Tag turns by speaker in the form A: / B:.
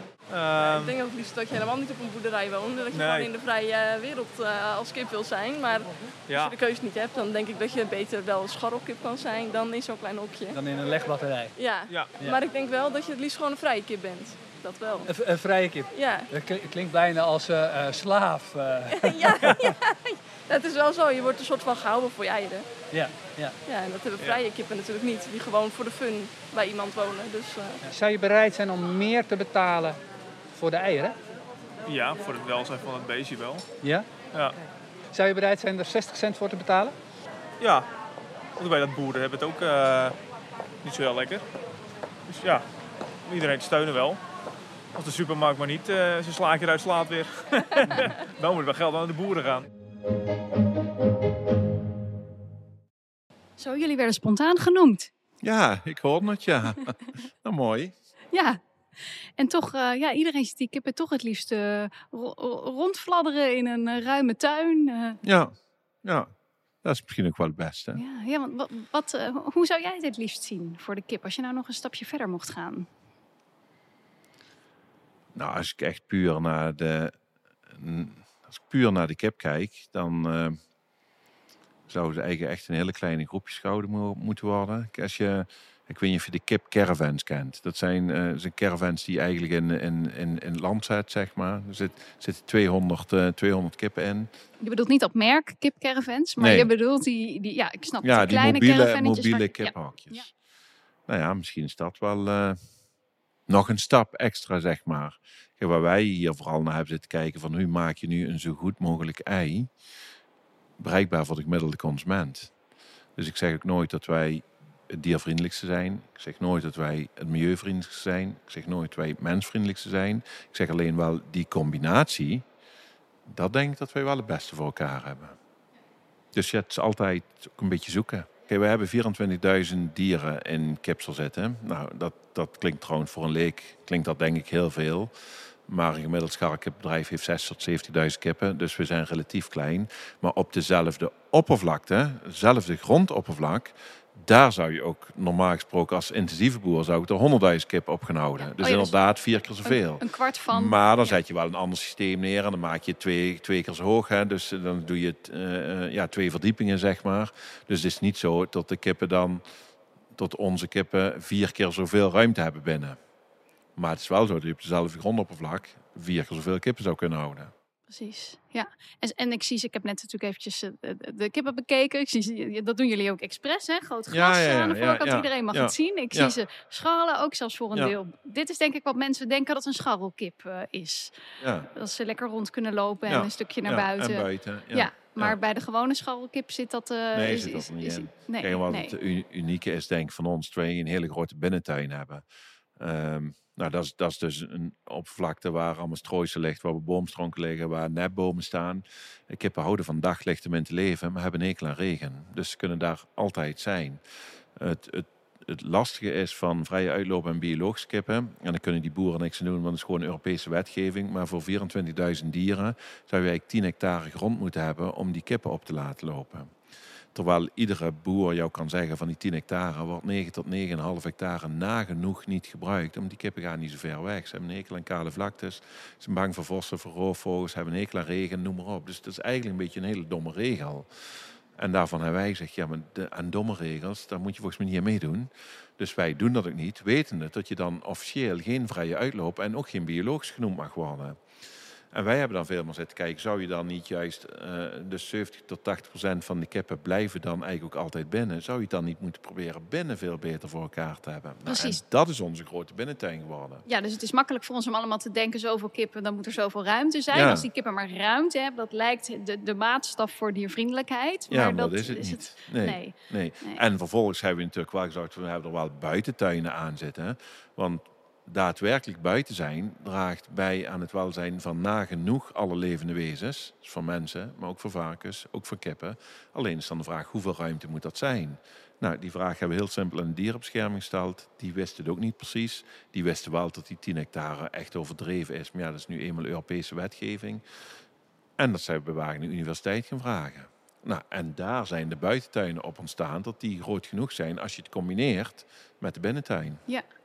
A: Ik denk ook liefst dat je helemaal niet op een boerderij woont. Dat je
B: Nee.
A: gewoon in de vrije wereld eh, als kip wil zijn. Maar als je de keuze niet hebt, dan denk ik dat je beter wel een scharrelkip kan zijn dan in zo'n klein hokje.
C: Dan in een legbatterij.
A: Ja.
B: Ja.
C: Ja.
A: maar ik denk wel dat je het liefst gewoon een vrije kip bent. Dat wel.
C: Een, vrije kip.
A: Ja.
C: Dat kli- klinkt bijna als eh, eh, slaaf. eh.
A: ja, ja. Het is wel zo, je wordt een soort van gehouden voor je eieren.
C: ja, ja.
A: Ja, en dat hebben vrije kippen natuurlijk niet. Die gewoon voor de fun bij iemand wonen. Dus eh,
C: Zou je bereid zijn om meer te betalen voor de eieren?
B: Ja, voor het welzijn van het beestje wel.
C: Ja?
B: Ja.
C: Zou je bereid zijn er 60 cent voor te betalen?
B: Ja, want bij dat boeren hebben het ook eh, niet zo heel lekker. Dus ja, iedereen te steunen wel. Als de supermarkt maar niet eh, zijn slaatje eruit slaat weer. dan moet er wel geld aan de boeren gaan.
D: Zo, jullie werden spontaan genoemd.
E: Ja, ik hoor het, ja. nou, mooi.
D: Ja. En toch, eh, ja, iedereen ziet die kippen toch het liefst ro- ro- rondfladderen in een ruime tuin. eh.
E: Ja, ja. Dat is misschien ook wel het beste.
D: ja, ja, want wat, wat, hoe zou jij het het liefst zien voor de kip als je nou nog een stapje verder mocht gaan?
E: Nou, als ik echt puur naar de, als ik puur naar de kip kijk, dan eh zouden ze eigenlijk echt in hele kleine groepjes gehouden mo- moeten worden. Als je, ik weet niet of je de kip caravans kent. Dat zijn, eh, zijn caravans die eigenlijk in, in, in, in land zet, zeg maar. Er zit, zitten 200, eh 200 kippen in.
D: Je bedoelt niet dat merk kipcaravans, maar
E: Nee.
D: je bedoelt die, die, ja, ik snap het,
E: Ja,
D: die
E: die
D: kleine
E: mobiele, mobiele
D: ja. Ja.
E: Nou ja, misschien is dat wel eh, nog een stap extra, zeg maar. Waar wij hier vooral naar hebben zitten kijken van hoe maak je nu een zo goed mogelijk ei bereikbaar voor de gemiddelde consument. Dus ik zeg ook nooit dat wij het diervriendelijkste zijn. Ik zeg nooit dat wij het milieuvriendelijkste zijn. Ik zeg nooit dat wij het mensvriendelijkste zijn. Ik zeg alleen wel die combinatie, dat denk ik dat wij wel het beste voor elkaar hebben. Dus ja, het altijd ook een beetje zoeken. Kijk, we hebben 24.000 dieren in kipsel zitten. Nou, dat, dat klinkt trouwens voor een leek, klinkt dat denk ik heel veel. Maar een gemiddeld scharrekipbedrijf heeft 6 tot 70.000 kippen. Dus we zijn relatief klein. Maar op dezelfde oppervlakte, hetzelfde grondoppervlak... daar zou je ook normaal gesproken als intensieve boer... zou ik er 100.000 kippen op gaan houden. Dus
D: Oh ja, dus
E: inderdaad vier keer zoveel.
D: Een, een kwart van.
E: Maar dan zet je wel een ander systeem neer en dan maak je twee, twee keer zo hoog. Hè? Dus eh, dan doe je eh, eh, ja, twee verdiepingen, zeg maar. Dus het is niet zo dat de kippen dan, tot onze kippen, vier keer zoveel ruimte hebben binnen. Maar het is wel zo dat je op dezelfde grondoppervlak vier keer zoveel kippen zou kunnen houden.
D: Precies, ja. En, en ik zie ze, ik heb net natuurlijk eventjes eh, de, de kippen bekeken. Ik zie ze, dat doen jullie ook expres, hè? Groot gras
E: Ja, ja, ja,
D: aan de voorkant.
E: ja,
D: Iedereen mag het zien. Ik zie ze scharrelen, ook zelfs voor een deel. Dit is denk ik wat mensen denken dat een scharrelkip eh, is.
E: Ja.
D: Dat ze lekker rond kunnen lopen en een stukje naar
E: ja,
D: buiten.
E: en buiten, ja,
D: maar
E: ja.
D: bij de gewone scharrelkip zit dat... eh,
E: nee,
D: is,
E: zit
D: is,
E: dat er niet
D: is-
E: in.
D: Nee,
E: Kijk, wat
D: nee.
E: het unieke is, denk ik, van ons twee, een hele grote binnentuin hebben. Ehm, Nou, dat is, dat is dus een oppervlakte waar allemaal strooisel ligt, waar boomstronken liggen, waar nepbomen staan. Kippen houden van daglicht om in te leven, maar hebben een hekel regen. Dus ze kunnen daar altijd zijn. Het, het, het lastige is van vrije uitloop en biologische kippen, en dan kunnen die boeren niks aan doen, want het is gewoon Europese wetgeving, maar voor 24.000 dieren zou je eigenlijk 10 hectare grond moeten hebben om die kippen op te laten lopen. Terwijl iedere boer jou kan zeggen van die 10 hectare wordt 9 tot 9,5 hectare nagenoeg niet gebruikt. Omdat die kippen gaan niet zo ver weg. Ze hebben een hekel aan kale vlaktes. Ze zijn bang voor vossen, voor roofvogels, hebben een hekel aan regen, noem maar op. Dus dat is eigenlijk een beetje een hele domme regel. En daarvan hebben wij gezegd, ja, maar aan domme regels, daar moet je volgens mij niet aan meedoen. Dus wij doen dat ook niet, wetende dat je dan officieel geen vrije uitloop en ook geen biologisch genoemd mag worden. En wij hebben dan veel meer zitten kijken, zou je dan niet juist uh, de 70 tot 80 procent van de kippen blijven dan eigenlijk ook altijd binnen? Zou je het dan niet moeten proberen binnen veel beter voor elkaar te hebben? Nou,
D: Precies.
E: en dat is onze grote binnentuin geworden.
D: Ja, dus het is makkelijk voor ons om allemaal te denken, zoveel kippen, dan moet er zoveel ruimte zijn.
E: Ja.
D: Als die kippen maar ruimte hebben, dat lijkt de, de maatstaf voor diervriendelijkheid.
E: Ja, maar dat, is het niet. Nee,
D: nee.
E: nee.
D: Nee.
E: En vervolgens hebben we natuurlijk wel gezegd, we hebben er wel buitentuinen aan zitten. hè. Want daadwerkelijk buiten zijn draagt bij aan het welzijn van nagenoeg alle levende wezens. Dus voor mensen, maar ook voor varkens, ook voor kippen. Alleen is dan de vraag, hoeveel ruimte moet dat zijn? Nou, die vraag hebben we heel simpel aan de dierenbescherming gesteld. Die wisten het ook niet precies. Die wisten wel dat die 10 hectare echt overdreven is. Maar ja, dat is nu eenmaal Europese wetgeving. En dat zijn we bij Wageningen Universiteit gaan vragen. Nou, en daar zijn de buitentuinen op ontstaan dat die groot genoeg zijn als je het combineert met de binnentuin.
D: Ja.